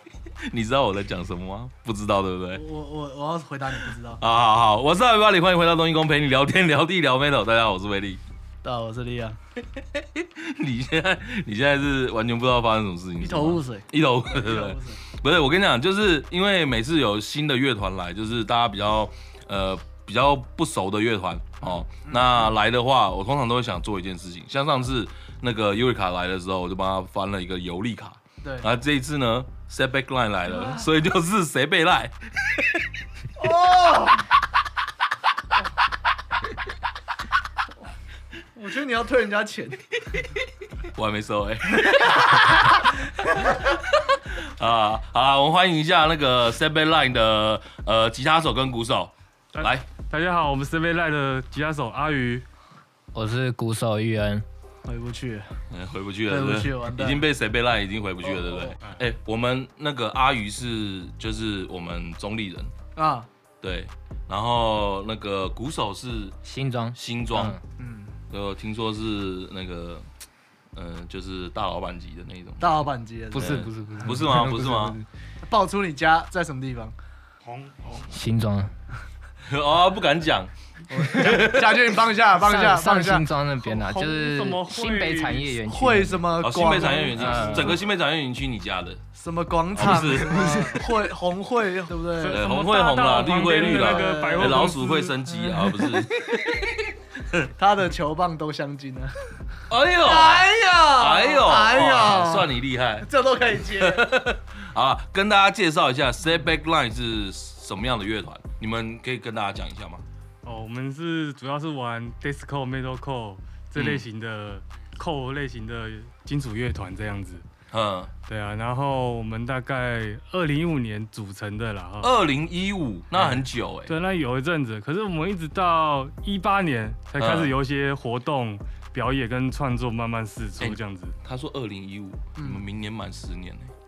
你知道我在讲什么吗？不知道，对不对？我我我要回答你不 知道。啊，好好，我是阿巴里，欢迎回到东一公陪你聊天聊地聊 metal。大家好，我是威力。大家好，我是利亚，你现在你现在是完全不知道发生什么事情，一是吗头雾水。一头雾水，对一头不雾对水？不是，我跟你讲，就是因为每次有新的乐团来，就是大家比较呃比较不熟的乐团哦，嗯那来的话，我通常都会想做一件事情，像上次那个尤里卡来的时候，我就帮他翻了一个尤利卡，对，然后啊这一次呢，setback line 来了，所以就是谁被 赖，我觉得你要退人家钱。我还没收哎、 啊，好啦，我们欢迎一下那个 setback line 的呃吉他手跟鼓手，哎来，大家好，我们是被赖的吉他手阿鱼。我是鼓手玉恩，回不去，嗯，回不去了，回不是去是完已蛋经被谁被烂，已经回不去了，哦对不对哦？哎、我们那个阿鱼是就是我们中立人，啊，对，然后那个鼓手是新装，新装，嗯嗯，呃、听说是那个，嗯、就是大老板级的那种，大老板级的，不不是对不是不是 不是吗？不是吗？爆出你家在什么地方？新装， 哦，不敢讲，家俊，帮一下，帮一下，上帮一上下新。庄那边啊，红就是什么会新北产业园区，会什么哦，广？新北产业园区，嗯整个新北产业园区你家的，什么广场？哦不是什么 会红会，对不对？呃，什么红会红啦，大道旁绿会绿边的啦那个百，货哎公司老鼠会生鸡啊，不是？他的球棒都相近啊。哎呦，哎呀，哎呦，哎哇呀，算你厉害。这都可以 接。好啦，跟大家介绍一下 Setback Line 是什么样的乐团，你们可以跟大家讲一下吗？哦，我们是主要是玩 disco、metalcore 这类型的 core 类型的金属乐团这样子。嗯，对啊，然后我们大概二零一五年组成的啦。哈二零一五，那很久哎、对，那有一阵子，可是我们一直到一八年才开始有一些活动、表演跟创作慢慢试出这样子。他说二零一五，你们明年满十年